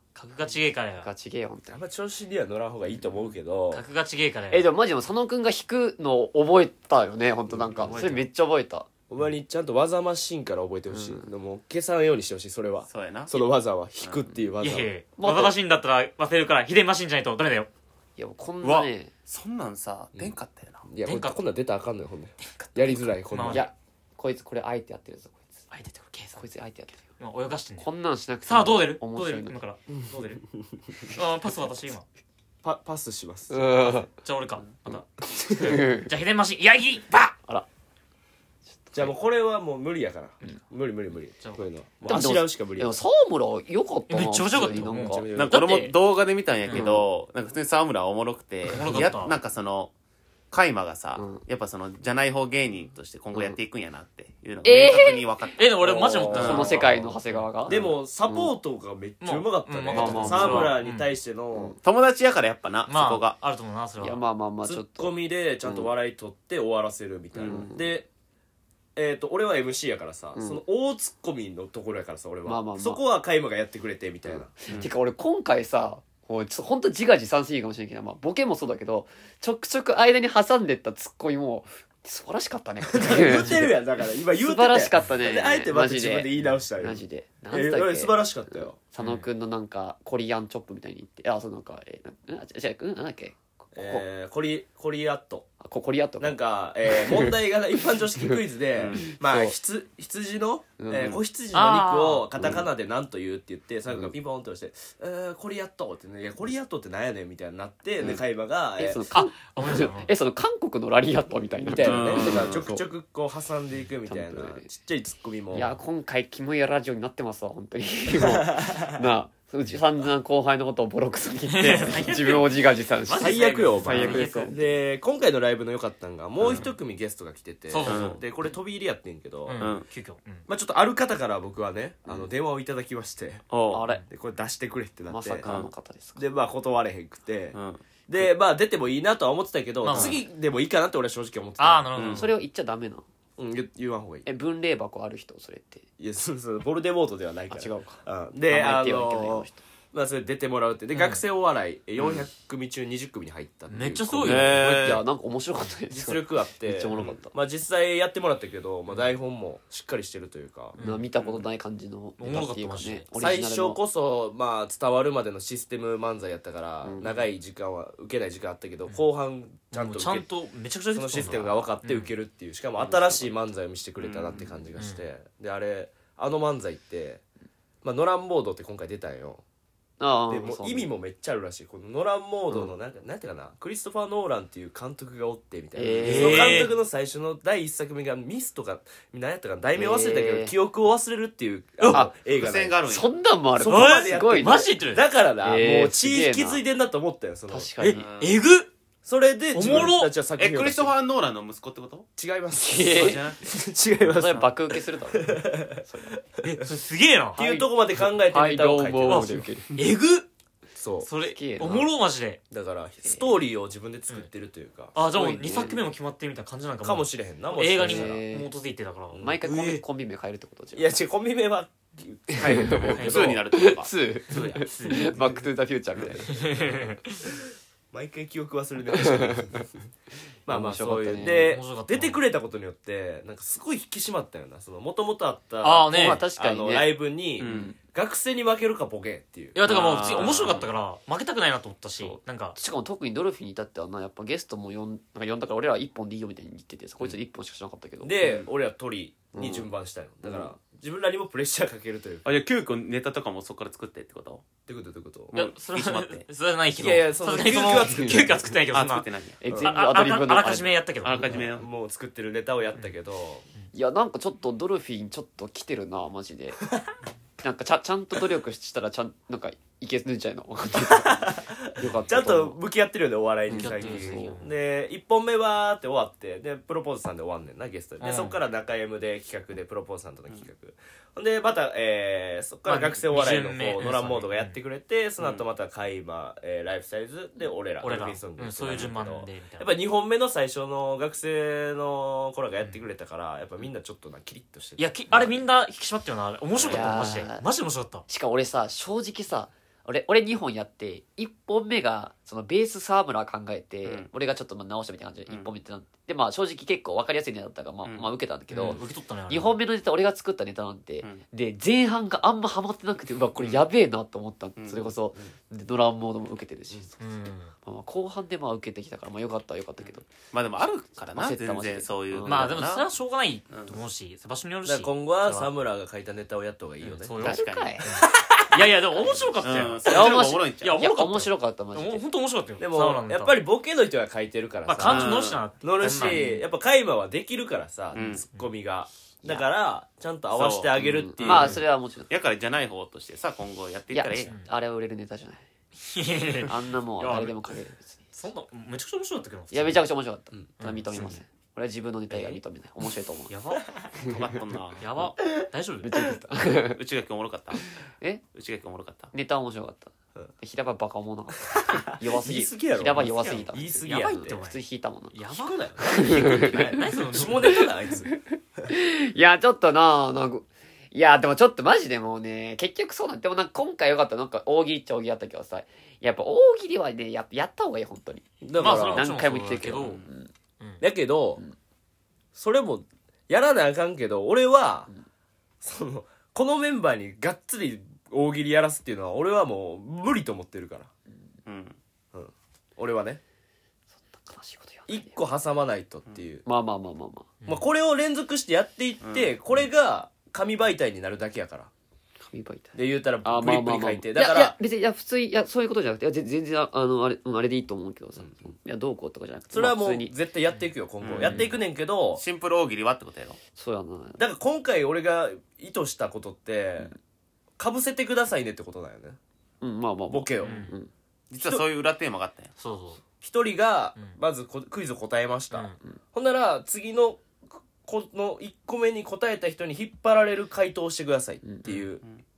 格が違いからよガチゲーホンってあんま調子には乗らん方がいいと思うけど格が違いからよえでもマジでも佐野くんが弾くのを覚えたよね本当なんか覚えそたれめっちゃ覚えたお前にちゃんと技マシンから覚えてほしい、でも消さんようにしてほしいそれはそうやなその技は引くっていうい技やをいやいや技マシンだったら忘れるから秘伝マシンじゃないとダメだよいやもうこんなねそんなんさ出んかったよないやこ天れ下こんなん出たらあかんのよほんでやりづらいこんなまんあいやこいつこれあえてやってるぞこいつあいててこれ計算こいつあえてやってるよ今泳がしてんだよこんなんしなくてさあどう出るど面う出白いるの今からどう出るあーパス私今パパスします、うんじゃあ俺かまたじゃあ秘伝マシンヤギバッじゃあもうこれはもう無理やから、無理無理無理じゃあこういうのもうでもあしらうしか無理でやも沢村よかったなめっちゃ面白かったよ普通になんめちゃめちゃなんか俺も動画で見たんやけど、なんか普通に沢村はおもろくておもろかったやなんかそのカイマがさ、うんやっぱそのじゃない方芸人として今後やっていくんやなっていうのがうん明確に分かった、えでも俺マジ思っうたんこの世界の長谷川がでもサポートがめっちゃうまかったうんねまあまあ沢村に対しての友達やからやっぱな、まそこがああると思うなそれいやはまあまあまあちツょっッとコミでちゃんと笑い取って終わらせるみたいな、でええー、と俺は MC やからさ、うんその大ツッコミのところやからさ俺は、まあまあまあそこは加山がやってくれてみたいな、てか俺今回さもうちょっと本当自画自賛すぎるかもしれんけど、まあ、ボケもそうだけどちょくちょく間に挟んでったツッコミも素晴らしかったね言ってるやんだから今言うて素晴らしかっったねであえてまたマジ自分でで言い直したよマジでえ何ーだっけ素晴らしかったよ佐野くんのなんかコリアンチョップみたいに言ってあそうなんかえー、なあじゃあうんなんだっけここ、えー、コリコリアットあこコリアンとなんか、えー、問題がな一般常識クイズで、まあそうひつ羊の、えうんー子羊の肉をカタカナで何と言うって言って最後がピンポンって押して「えー、コリアット」って、ね「いやコリアットってなんやねん」みたいになって、で会話が、ええーそのかあ思い出 したえその韓国のラリアットみたいなみたいなねうんだからちょくちょくこう挟んでいくみたいなちゃんとねちっちゃいツッコミもいや今回キモいラジオになってますわ本 当にもうなあうち散々後輩のことをボロクソに言って自分を自画自賛して最悪よお前最悪ですよで今回のライブの良かったんがもう一組ゲストが来てて、そうそうそうでこれ飛び入りやってんけど、うんうん急遽うんまあ、ちょっとある方から僕はねあの電話をいただきましておあうれでこれ出してくれってなまって、さかの方ですかでまあ断れへんくて、うんでまあ出てもいいなとは思ってたけど、まあまあ次でもいいかなって俺は正直思ってたああなるほど、うんそれを言っちゃダメなのうん、言言わん方がいいえ分霊箱ある人それっていやそうそうボルデモートではないかあら違うかうんでああんまり言ってはいけないよあのの人まあそれ出てもらうってで、学生お笑い400組中20組に入ったっていうめっちゃすごいねよ、えいやなんか面白かったです実よ力あってめっちゃおもろかったまあ実際やってもらったけど、まあ、台本もしっかりしてるというか、な見たことない感じのうんネタっていうかおもろかったマジねでオリジ最ナル初のこそ、まあ、伝わるまでのシステム漫才やったから、長い時間は受けない時間あったけど、後半ちゃんもとう受ちゃけんとめちゃくちそゃ出てきたものんなシステムが分かって受けるっていう、しかも新しい漫才を見せてくれたなって感じがして、であれあの漫才って、まあ、ノランボードって今回出たんよああでもそうう意味もめっちゃあるらしいこのノラン・モードのなんか、なんていうかなクリストファー・ノーランっていう監督がおってみたいな、えーその監督の最初の第一作目が「ミス」とか何やったかな題名忘れたけど、えー記憶を忘れるっていうあのあ映画伏線があるんやそんなんもあるそこまでやっすてごいねマジで言ってるだからな、えーもうすげえ血な気づいてんなと思ったよその確かえにえぐっそれで自分たちは作え品を出クリしスてトファー・ノーランの息子ってこと 違います、えじゃなくて違いますそれ爆受けするだろえそれすげえなっていうとこまで考えてはネいタどを書ういてまもすで受けるえぐっそそれすげえなおもろマジでうだからストーリーを自分で作ってるというか、あじゃあもうすごいね2作目も決まってるみたいな感じなんかかもしれへんなもし映か画しにたもらえいーもうついてだから毎回コンえビーコンビ名変えるってことじゃんや違うコンビ名は入ると思うけど2になるってこと か2 バック・トゥ・ザ・フューチャーみたいな毎回記憶忘れてましたねまあまあ面白かっそうたねいう、で面白かった出てくれたことによってなんかすごい引き締まったよなそのもともとあったあーねまあ確かあにのねライブに、ん学生に負けるかボケっていういやだからもあうー次面白かったから負けたくないなと思ったしなんかしかも特にドルフィンに至ってはなやっぱゲストも呼んなんか呼んだから俺らは1本でいいよみたいに言っててこいつ1本しかしなかったけど、で、俺は鳥に順番したよだから、自分らにもプレッシャーかけるというかあじゃあ急遽ネタとかもそこから作ってってことってことってこといやもうそれ引き締まはってそれはないけどいやいやそさのすがにそ急遽はの作急って遽は作ってないけどあそんな作ってないんやえうん全部ああアドリブあのらかじめやったけどあらかじめもう作ってるネタをやったけど、いやなんかちょっとドルフィンちょっと来てるなマジで なんかちゃちゃんと努力したらちゃんなんかいけるんじゃないの よかったちゃんと向き合ってるよねお笑いに向き合最って近るそうで1本目はーって終わってでプロポーズさんで終わんねんなゲストででうんそっから中 M で企画でプロポーズさんとの企画、ほんでまた、えーそっからまあ学生お笑いの二巡方目ノランモードがやってくれて、その後また海馬、えーライフサイズで俺ら俺らドルフィンソングうんそういう順番でみたいなやっぱ2本目の最初の学生の子らがやってくれたから、やっぱみんなちょっとなキリッとしていやきあれみんな引き締まったよなあれ面白かったいやーマジでマジで面白かっしかも俺さ正直さ俺俺2本やって1本目がそのベース沢村考えて、うん俺がちょっとまあ直したみたいな感じでうん1本目ってなって、でまあ正直結構分かりやすいネタだったから、まあうんまあ受けたんだけたど、うん受け取ったねあれ2本目のネタ俺が作ったネタなんて、うんで前半があんまハマってなくてうわこれやべえなと思った、うんそれこそ、でドランモードも受けてるし、うんまあまあ、後半でまあ受けてきたから、まあ、よかったはよかったけど、まあでもあるからな焦った全焦った然そういうまあでもそれはそしょうがないと思うし場所によるだからし今後はサムラが書いたネタをやった方がいいよね、そうよ確確かかににいやいやでも面白かったうよんそっちの方がおもろいんちゃういや面白かったマジで本当面白かったよでサウナもの歌やっぱりボケの人が書いてるからまさ、あ感情乗るしな乗るし、そんなんやっぱ海馬はできるからさ、うんツッコミがだからちゃんと合わせてあげるっていう、んまあそれはもちろんやからじゃない方としてさ今後やっていいやったらええやんあれは売れるネタじゃない あんなもんは誰でも書ける別にそんなめちゃくちゃ面白かったけどいやめちゃくちくちゃ面白かった、それは認めません、俺は自分のネタ以外認めない面白いと思うやば 尖っとんなやば大丈夫めっちゃ言ってた内垣おもろかったえ内垣おもろかったネタ面白かった、うん平場バカおもろなかった弱すぎ言い過ぎやろ平場弱すぎた言い過ぎややばいろってお普前通に引いたもんなや引くなよ ば何その下ネタだあいついやちょっとなあなんかいやでもちょっとマジでもうね結局そうなんでもなんか今回よかったなんか大喜利っちゃ大喜利あったけどさやっぱ大喜利はねやっぱやった方がいい本当にだまかあそれらはもちろ何ん回も言ってるけどそうだうんだけど、それもやらなあかんけど俺は、そのこのメンバーにがっつり大喜利やらすっていうのは俺はもう無理と思ってるからうん俺はね悲しいこと言わないで一個挟まないとっていう、まあまあまあまあまあまあ、これを連続してやっていって、これが紙媒体になるだけやから紙媒体で言うたらあブまリあップまあにま書あいていやだかいやら別にいや普通にいやそういうことじゃなくていやぜ全然ああのあれうんあれでいいと思うけどさ、いやどうこうとかじゃなくてそれはもまあう普通に絶対やっていくよ今後、やっていくねんけどシンプル大喜利はってことやろそうやなだから今回俺が意図したことってかぶせてくださいねってことだよねうんまあまあまあボケを、うん実はそういう裏テーマがあったんやそうそ一人がうんまずこクイズ答えましうた、うんほんなら次のここの1個目に答えた人に引っ張られる回答をしてくださいっていう、